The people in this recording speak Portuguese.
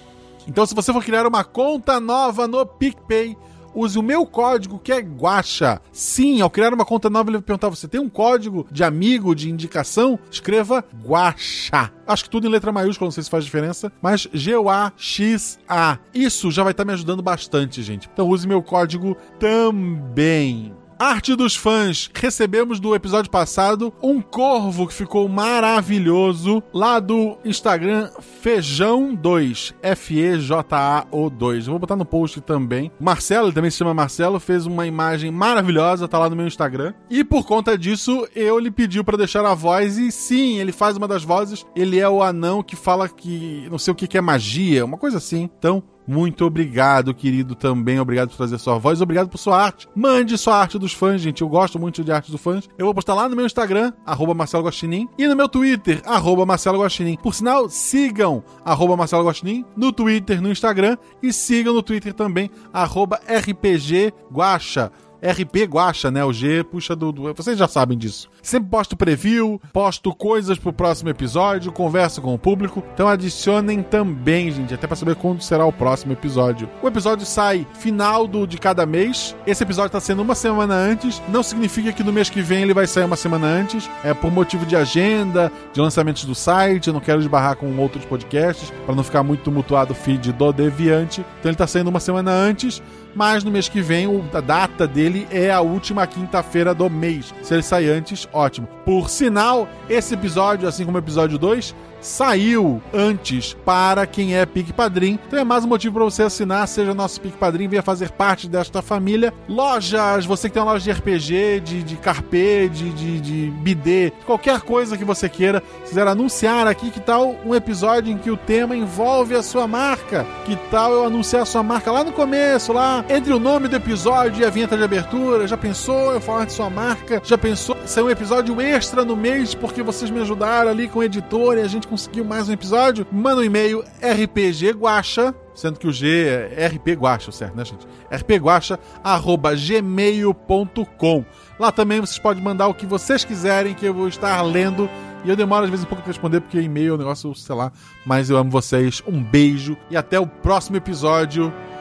Então, se você for criar uma conta nova no PicPay, use o meu código que é guacha. Sim, ao criar uma conta nova ele vai perguntar: "Você tem um código de amigo, de indicação?" Escreva guacha. Acho que tudo em letra maiúscula, não sei se faz diferença, mas G U A X A. Isso já vai estar me ajudando bastante, gente. Então use meu código também. Arte dos fãs. Recebemos do episódio passado um corvo que ficou maravilhoso lá do Instagram Feijão2, F E J A O 2. Eu vou botar no post também. Marcelo, ele também se chama Marcelo, fez uma imagem maravilhosa, tá lá no meu Instagram. E por conta disso, eu lhe pediu para deixar a voz e sim, ele faz uma das vozes. Ele é o anão que fala que não sei o que que é magia, uma coisa assim. Então, muito obrigado, querido, também. Obrigado por trazer sua voz. Obrigado por sua arte. Mande sua arte dos fãs, gente. Eu gosto muito de arte dos fãs. Eu vou postar lá no meu Instagram, arroba Marcelo Guaxinim, e no meu Twitter, arroba Marcelo Guaxinim. Por sinal, sigam arroba Marcelo Guaxinim no Twitter, no Instagram, e sigam no Twitter também, arroba RPG Guaxa. RP Guacha, né? O G puxa do, do, Vocês já sabem disso. Sempre posto preview, posto coisas pro próximo episódio, converso com o público. Então adicionem também, gente, até para saber quando será o próximo episódio. O episódio sai final do, de cada mês. Esse episódio tá sendo uma semana antes. Não significa que no mês que vem ele vai sair uma semana antes. É por motivo de agenda, de lançamentos do site. Eu não quero esbarrar com outros podcasts para não ficar muito tumultuado o feed do Deviante. Então ele tá saindo uma semana antes mas no mês que vem a data dele é a última quinta-feira do mês. Se ele sair antes, ótimo. Por sinal, esse episódio, assim como o episódio 2, saiu antes para quem é PicPadrim. Então é mais um motivo para você assinar, seja nosso PicPadrim, venha fazer parte desta família. Lojas, você que tem uma loja de RPG, de, de carpê, de, de, de bidê, qualquer coisa que você queira, quiser anunciar aqui, que tal um episódio em que o tema envolve a sua marca? Que tal eu anunciar a sua marca lá no começo, lá entre o nome do episódio e a vinheta de abertura? Já pensou eu falar de sua marca? Já pensou ser um episódio extra no mês porque vocês me ajudaram ali com o editor e a gente conseguiu mais um episódio, manda um e-mail rpgguacha, sendo que o G é RP Guacha, certo, né, gente? rpguacha, arroba gmail.com. Lá também vocês podem mandar o que vocês quiserem, que eu vou estar lendo. E eu demoro às vezes um pouco pra responder, porque e-mail é um negócio, sei lá. Mas eu amo vocês, um beijo e até o próximo episódio.